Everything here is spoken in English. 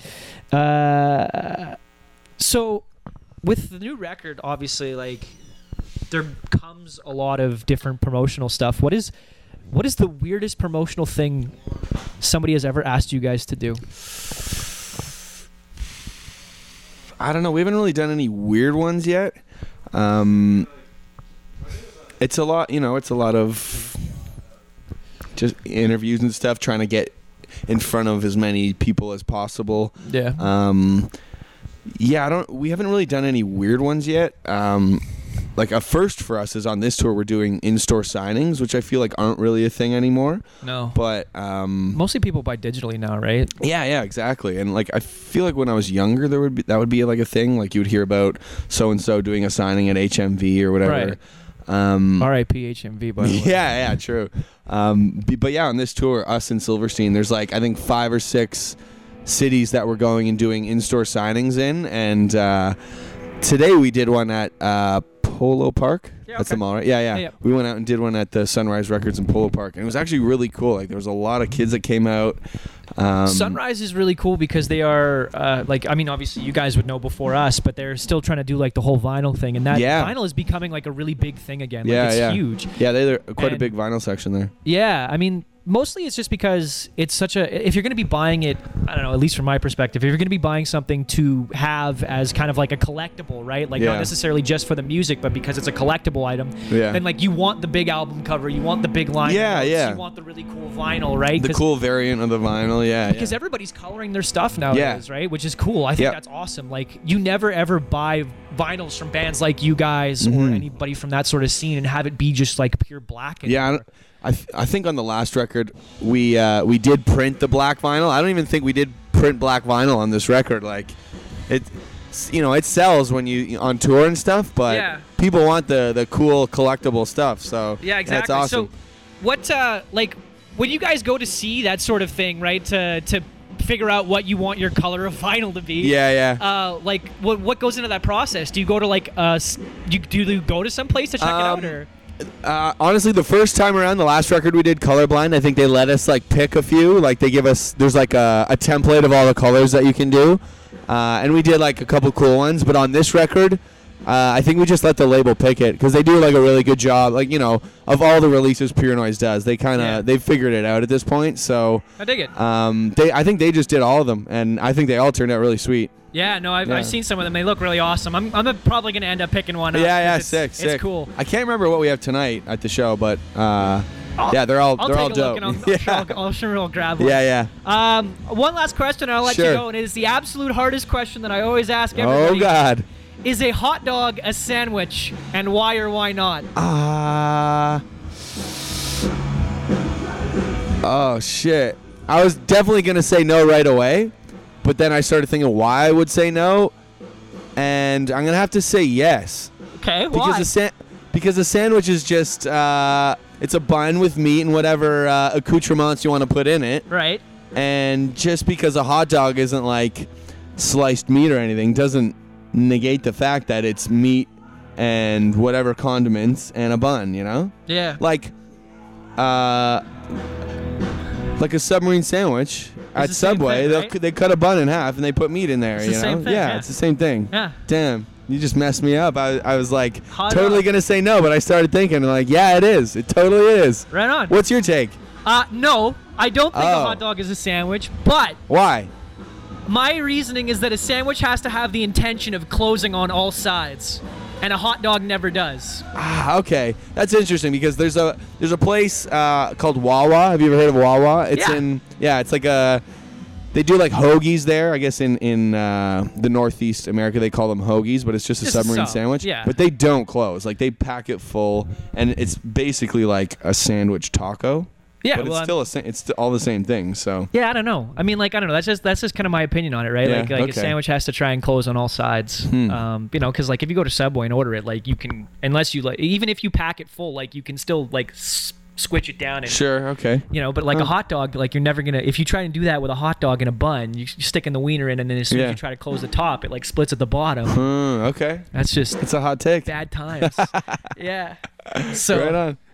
uh, so with the new record, obviously, like there comes a lot of different promotional stuff. What is what is the weirdest promotional thing somebody has ever asked you guys to do? I don't know. We haven't really done any weird ones yet. Um, it's a lot, you know. It's a lot of just interviews and stuff, trying to get in front of as many people as possible. Yeah. Um, yeah, I don't. We haven't really done any weird ones yet. Um, like a first for us is on this tour we're doing in-store signings, which I feel like aren't really a thing anymore. no. But um, Mostly people buy digitally now, right? yeah, yeah, exactly. And like I feel like when I was younger, there would be that would be like a thing. Like you would hear about so and so doing a signing at HMV or whatever. Um, R.I.P. HMV, by the way. yeah, yeah, true. Um, b- but yeah, on this tour, us and Silverstein, there's like I think five or six cities that we're going and doing in-store signings in, and uh, today we did one at uh, Polo Park. Yeah, That's okay. the mall, right? Yeah, yeah, Yeah, yeah. We went out and did one at the Sunrise Records in Polo Park, and it was actually really cool. Like there was a lot of kids that came out. Um, Sunrise is really cool because they are uh, like I mean obviously you guys would know before us, but they're still trying to do like the whole vinyl thing, and that Yeah. vinyl is becoming like a really big thing again. Like, Yeah, it's yeah. huge. Yeah, they're quite a And- big vinyl section there. Yeah, I mean mostly it's just because it's such a if you're going to be buying it, I don't know, at least from my perspective, if you're going to be buying something to have as kind of like a collectible, right? Like not Yeah. necessarily just for the music, but because it's a collectible item, Yeah. then like you want the big album cover, you want the big line, Yeah, notes, yeah. you want the really cool vinyl, right? the 'Cause cool variant of the vinyl, yeah. because yeah. everybody's coloring their stuff nowadays, right? Which is cool. I think Yep. that's awesome. Like you never ever buy vinyls from bands like you guys or Mm-hmm. anybody from that sort of scene and have it be just like pure black. Yeah, I, anymore. don't- I, th- I think on the last record we uh, we did print the black vinyl. I don't even think we did print black vinyl on this record. Like, it, s- you know, it sells when you on tour and stuff, but Yeah. people want the the cool collectible stuff. So Yeah, exactly. That's awesome. So, what uh, like when you guys go to see that sort of thing, right? To to figure out what you want your color of vinyl to be. yeah, yeah. Uh, like what what goes into that process? Do you go to like uh, s- you do you go to some place to check it out Um, or? Uh, honestly, the first time around, the last record we did, Colorblind, I think they let us like pick a few. Like they give us, there's like a, a template of all the colors that you can do, uh, and we did like a couple cool ones. But on this record, uh, I think we just let the label pick it because they do like a really good job. Like you know, of all the releases Pure Noise does, they kind of Yeah. they figured it out at this point. So I dig it. um, they, I think they just did all of them, and I think they all turned out really sweet. Yeah, no, I've, Yeah. I've seen some of them. They look really awesome. I'm, I'm probably gonna end up picking one up. yeah, yeah, 'cause it's, sick, it's sick. cool. I can't remember what we have tonight at the show, but uh, yeah, they're all I'll they're take all a dope. look and I'll, yeah. I'm sure I'll, I'll sure I'll grab one. yeah, yeah. Um, one last question, and I'll let you Sure. go. And it is the absolute hardest question that I always ask Oh everybody. God. Is a hot dog a sandwich, and why or why not? Ah. oh shit. I was definitely gonna say no right away, but then I started thinking why I would say no, and I'm gonna have to say yes Okay, because why? a sa- because a sandwich is just uh, it's a bun with meat and whatever uh, accoutrements you want to put in it. Right. And just because a hot dog isn't like sliced meat or anything doesn't negate the fact that it's meat and whatever condiments and a bun, you know? Yeah. Like uh like a submarine sandwich at the same Subway, thing, they'll right? cu- they cut a bun in half and they put meat in there, It's you the know? same thing, yeah, yeah. it's the same thing. yeah. Damn, you just messed me up. I, I was like Hot totally dog. gonna say no, but I started thinking like, yeah, it is. It totally is. Right on. What's your take? Uh, no, I don't think a Oh. hot dog is a sandwich, but Why? my reasoning is that a sandwich has to have the intention of closing on all sides, and a hot dog never does. Ah, okay, that's interesting because there's a there's a place uh, called Wawa. Have you ever heard of Wawa? It's Yeah. in yeah, it's like a they do like hoagies there. I guess in in uh, the Northeast America they call them hoagies, but it's just a Just a submarine sub, sandwich. yeah. But they don't close. Like they pack it full, and it's basically like a sandwich taco. Yeah, but well, it's still a, sa- it's st- all the same thing. So Yeah, I don't know. I mean, like, I don't know. That's just that's just kind of my opinion on it, right? Yeah, like, like a okay. Hmm. sandwich has to try and close on all sides. Um, you know, because like if you go to Subway and order it, like you can, unless you like, even if you pack it full, like you can still like s- squitch it down and. sure, okay. You know, but like Hmm. a hot dog, like you're never gonna. If you try and do that with a hot dog and a bun, you, you stick in the wiener in, and then as soon as Yeah. you try to close the top, it like splits at the bottom. Mm, okay. That's just It's a hot take. bad times. yeah. So Right on.